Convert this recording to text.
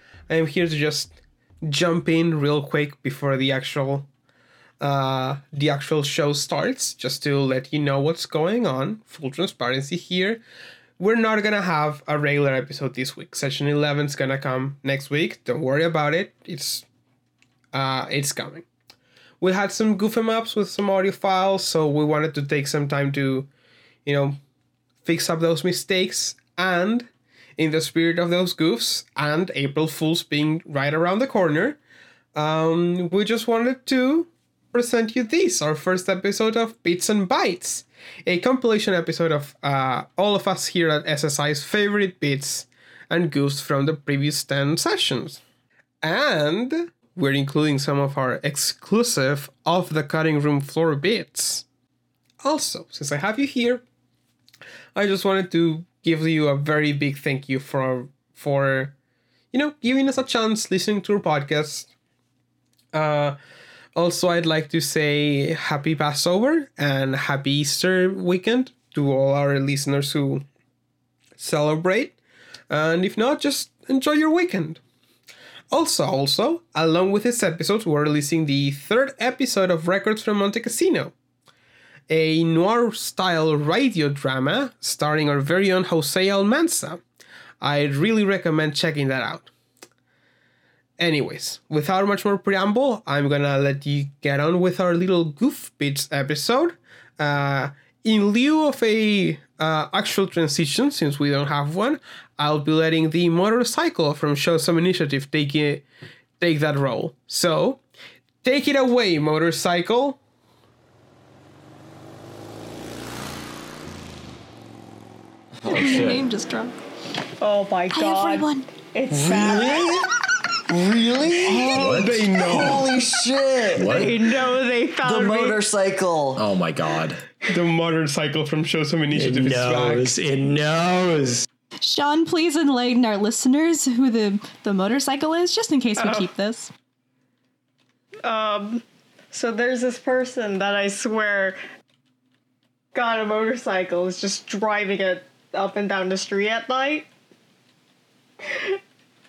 I am here to just jump in real quick before the actual uh the actual show starts just to let you know what's going on full transparency here we're not gonna have a regular episode this week session 11 is gonna come next week don't worry about it it's uh it's coming we had some goof em ups with some audio files so we wanted to take some time to you know fix up those mistakes and in the spirit of those goofs and april fools being right around the corner um we just wanted to present you this our first episode of Bits and Bytes, a compilation episode of uh, all of us here at SSI's favorite bits and goofs from the previous 10 sessions. And we're including some of our exclusive off the cutting room floor bits. Also, since I have you here, I just wanted to give you a very big thank you for for you know giving us a chance listening to our podcast. Uh also, I'd like to say happy Passover and happy Easter weekend to all our listeners who celebrate. And if not, just enjoy your weekend. Also, also, along with this episode, we're releasing the third episode of Records from Monte Cassino, a noir style radio drama starring our very own Jose Almanza. I really recommend checking that out. Anyways, without much more preamble, I'm gonna let you get on with our little goof bits episode. Uh, in lieu of a uh, actual transition, since we don't have one, I'll be letting the motorcycle from Show Some Initiative take it, take that role. So, take it away, motorcycle. Oh, shit. name just dropped. Oh my god. Hi everyone. It's sad. Really? What? They know Holy shit! They What? know they The found me. motorcycle. Oh my god. the motorcycle from Show Some Initiative is back. It knows. Sean, please enlighten our listeners who the the motorcycle is, just in Oh. case we keep this. So there's this person that I swear got a motorcycle, is just driving it up and down the street at night.